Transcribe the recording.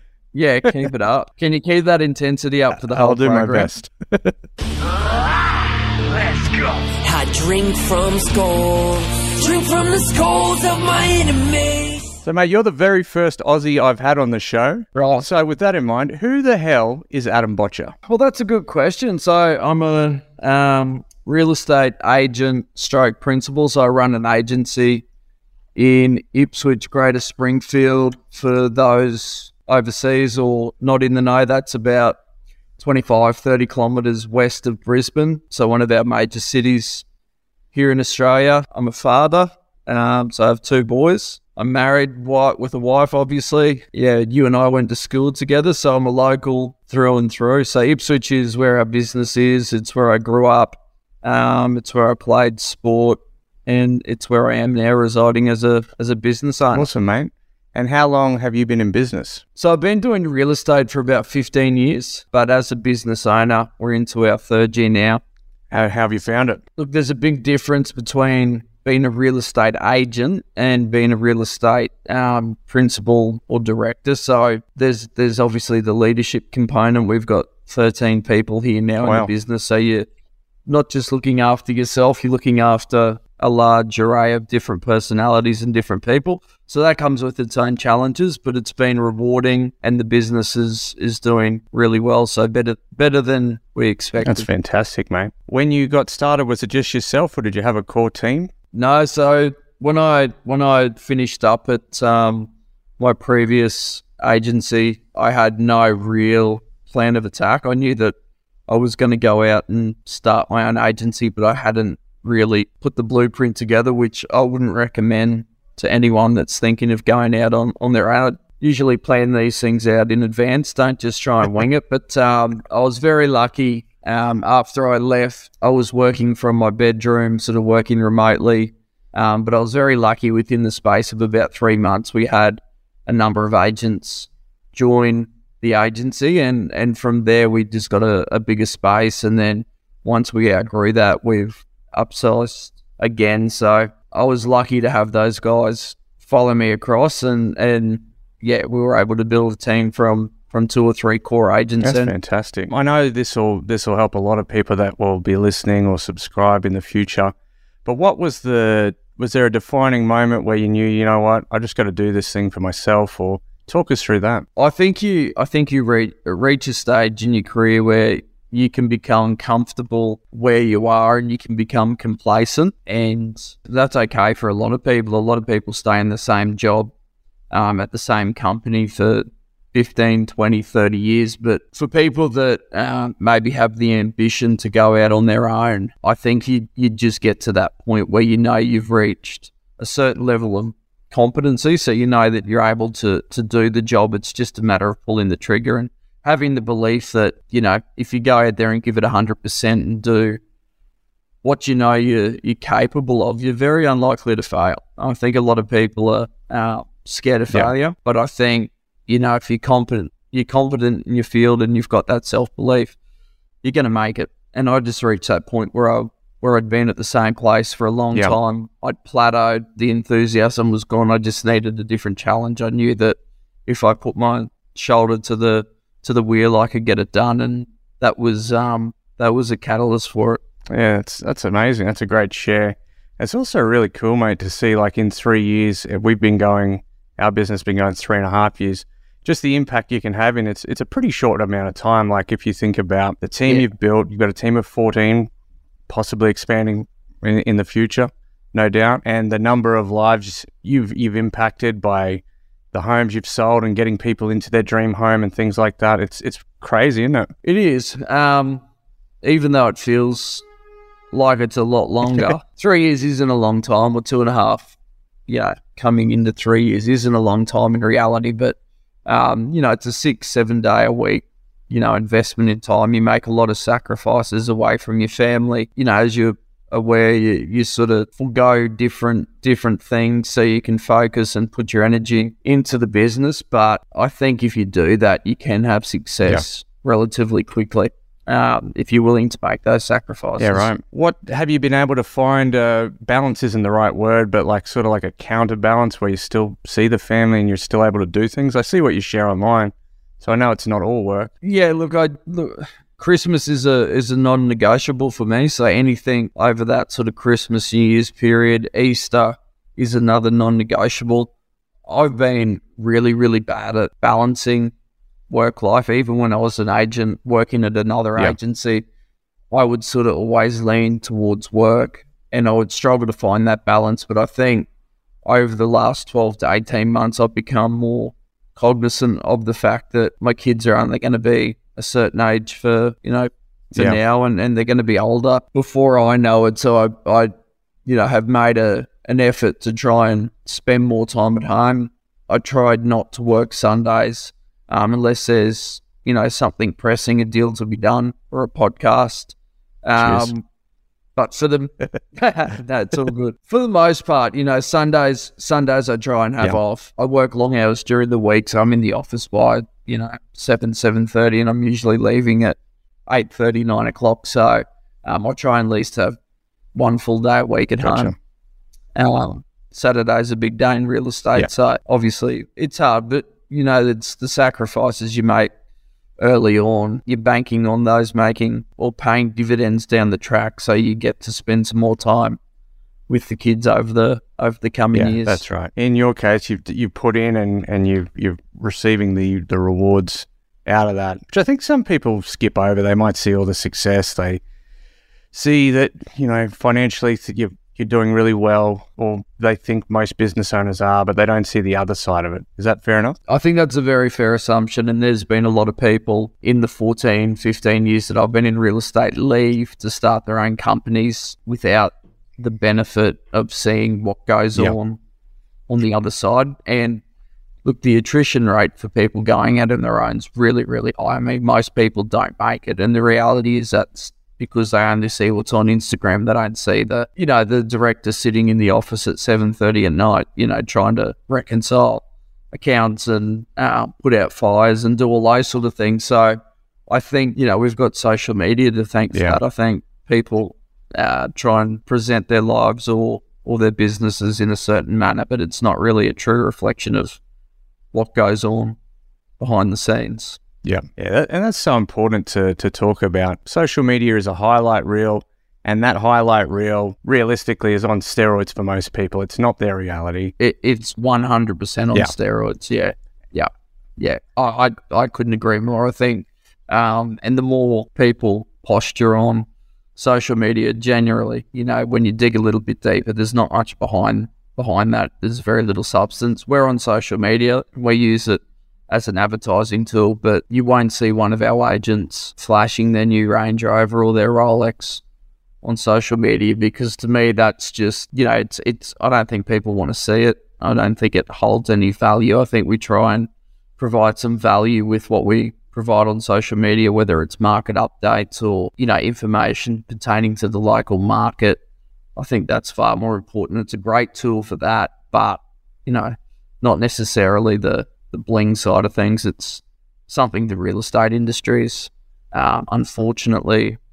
Yeah, keep it up. Can you keep that intensity up for the whole I'll do my program? best. I drink from skulls, drink from the skulls of my enemies. So, mate, you're the very first Aussie I've had on the show. Right. So, with that in mind, who the hell is Adam Botcher? Well, that's a good question. So I'm a um, real estate agent, stroke principal. So I run an agency in Ipswich, Greater Springfield. For those overseas or not in the know, that's about 25, 30 kilometres west of Brisbane. So one of our major cities here in Australia. I'm a father, um, so I have two boys. I'm married wi- with a wife, obviously. Yeah, you and I went to school together, so I'm a local through and through. So Ipswich is where our business is. It's where I grew up. Um, it's where I played sport, and it's where I am now, residing as a as a business owner. Awesome, mate. And how long have you been in business? So I've been doing real estate for about 15 years, but as a business owner, we're into our third year now. How, how have you found it? Look, there's a big difference between being a real estate agent and being a real estate um, principal or director. So there's there's obviously the leadership component. We've got 13 people here now in Wow. the business. So you're not just looking after yourself, you're looking after a large array of different personalities and different people. So that comes with its own challenges, but it's been rewarding and the business is, is doing really well. So better better than we expected. That's fantastic, mate. When you got started, was it just yourself or did you have a core team? No, so when I when I finished up at um, my previous agency, I had no real plan of attack. I knew that I was going to go out and start my own agency, but I hadn't really put the blueprint together, which I wouldn't recommend to anyone that's thinking of going out on, on their own. I usually plan these things out in advance. Don't just try and wing it. But um, I was very lucky. Um, after I left, I was working from my bedroom, sort of working remotely. Um, but I was very lucky within the space of about three months, we had a number of agents join the agency. And, and from there, we just got a, a bigger space. And then once we outgrew that, we've upsized again. So I was lucky to have those guys follow me across. And, and yeah, we were able to build a team from, from two or three core agents. That's and fantastic. I know this will this will help a lot of people that will be listening or subscribe in the future. But what was the was there a defining moment where you knew, you know what, I just got to do this thing for myself or talk us through that? I think you I think you reach reach a stage in your career where you can become comfortable where you are and you can become complacent and that's okay for a lot of people. A lot of people stay in the same job um, at the same company for 15, 20, 30 years. But for people that um, maybe have the ambition to go out on their own, I think you, you just get to that point where you know you've reached a certain level of competency. So you know that you're able to, to do the job. It's just a matter of pulling the trigger and having the belief that, you know, if you go out there and give it 100% and do what you know you're, you're capable of, you're very unlikely to fail. I think a lot of people are uh, scared of Yeah. failure, but I think, you know, if you're confident, you're confident in your field and you've got that self belief, you're going to make it. And I just reached that point where I where I'd been at the same place for a long Yeah. time. I'd plateaued, the enthusiasm was gone. I just needed a different challenge. I knew that if I put my shoulder to the to the wheel, I could get it done, and that was um that was a catalyst for it. Yeah, it's, that's amazing. That's a great share. It's also really cool, mate, to see like in three years, we've been going, our business has been going three and a half years. Just the impact you can have in it's it's a pretty short amount of time. Like if you think about the team Yeah. you've built, you've got a team of fourteen, possibly expanding in, in the future, no doubt, and the number of lives you've you've impacted by the homes you've sold and getting people into their dream home and things like that. It's it's crazy, isn't it? It is. Um, even though it feels like it's a lot longer, three years isn't a long time, or two and a half. Yeah, coming into three years isn't a long time in reality, but um, you know, it's a six, seven day a week you know, investment in time. You make a lot of sacrifices away from your family. You know, as you're aware, you, you sort of forego different different things so you can focus and put your energy into the business. But I think if you do that, you can have success relatively quickly. Um, if you're willing to make those sacrifices. Yeah, right. What have you been able to find? Uh, balance isn't the right word, but like sort of like a counterbalance where you still see the family and you're still able to do things. I see what you share online, so I know it's not all work. Yeah, look, I look. Christmas is a is a non-negotiable for me. So anything over that sort of Christmas New Year's period, Easter is another non-negotiable. I've been really really bad at balancing work life. Even when I was an agent working at another Yeah. agency, I would sort of always lean towards work, and I would struggle to find that balance. But I think over the last twelve to eighteen months, I've become more cognizant of the fact that my kids are only going to be a certain age for you know for Yeah. now and, and they're going to be older. Before I know it so I, I you know have made a an effort to try and spend more time at home. I tried not to work Sundays um, unless there's you know something pressing a deal to be done or a podcast. Um, but for the no, all good. For the most part, you know, Sundays Sundays I try and have Yeah. off. I work long hours during the week, so I'm in the office by you know seven seven thirty, and I'm usually leaving at eight thirty nine o'clock. So um, I try and at least have one full day a week at Gotcha. home. Um, Saturday's a big day in real estate, Yeah. so obviously it's hard, but you know, it's the sacrifices you make early on. You're banking on those making or paying dividends down the track, so you get to spend some more time with the kids over the over the coming Yeah, years. that's right. In your case, you've you put in and and you you're receiving the the rewards out of that, which I think some people skip over. They might see all the success. They see that you know financially th- you're doing really well, or they think most business owners are, but they don't see the other side of it. Is that fair enough? I think that's a very fair assumption. And there's been a lot of people in the 14, 15 years that I've been in real estate leave to start their own companies without the benefit of seeing what goes Yeah. on on the other side. And look, the attrition rate for people going out on their own is really, really high. I mean, most people don't make it. And the reality is that's because they only see what's on Instagram. They don't see the, you know, the director sitting in the office at 7.30 at night, you know, trying to reconcile accounts and uh, put out fires and do all those sort of things. So I think, you know, we've got social media to thank for that. I think people uh, try and present their lives or, or their businesses in a certain manner, but it's not really a true reflection of what goes on behind the scenes. Yeah, yeah, that, and that's so important to to talk about. Social media is a highlight reel, and that highlight reel, realistically, is on steroids for most people. It's not their reality. It, it's 100% on Yeah. steroids. Yeah. Yeah. Yeah. I, I, I couldn't agree more. I think, um, and the more people posture on social media generally, you know, when you dig a little bit deeper, there's not much behind behind that. There's very little substance. We're on social media. We use it as an advertising tool, but you won't see one of our agents flashing their new Range Rover or their Rolex on social media because to me that's just you know it's it's I don't think people want to see it. I don't think it holds any value. I think we try and provide some value with what we provide on social media, whether it's market updates or you know information pertaining to the local market. I think that's far more important. It's a great tool for that, but you know, not necessarily the the bling side of things. It's something the real estate industry is um, unfortunately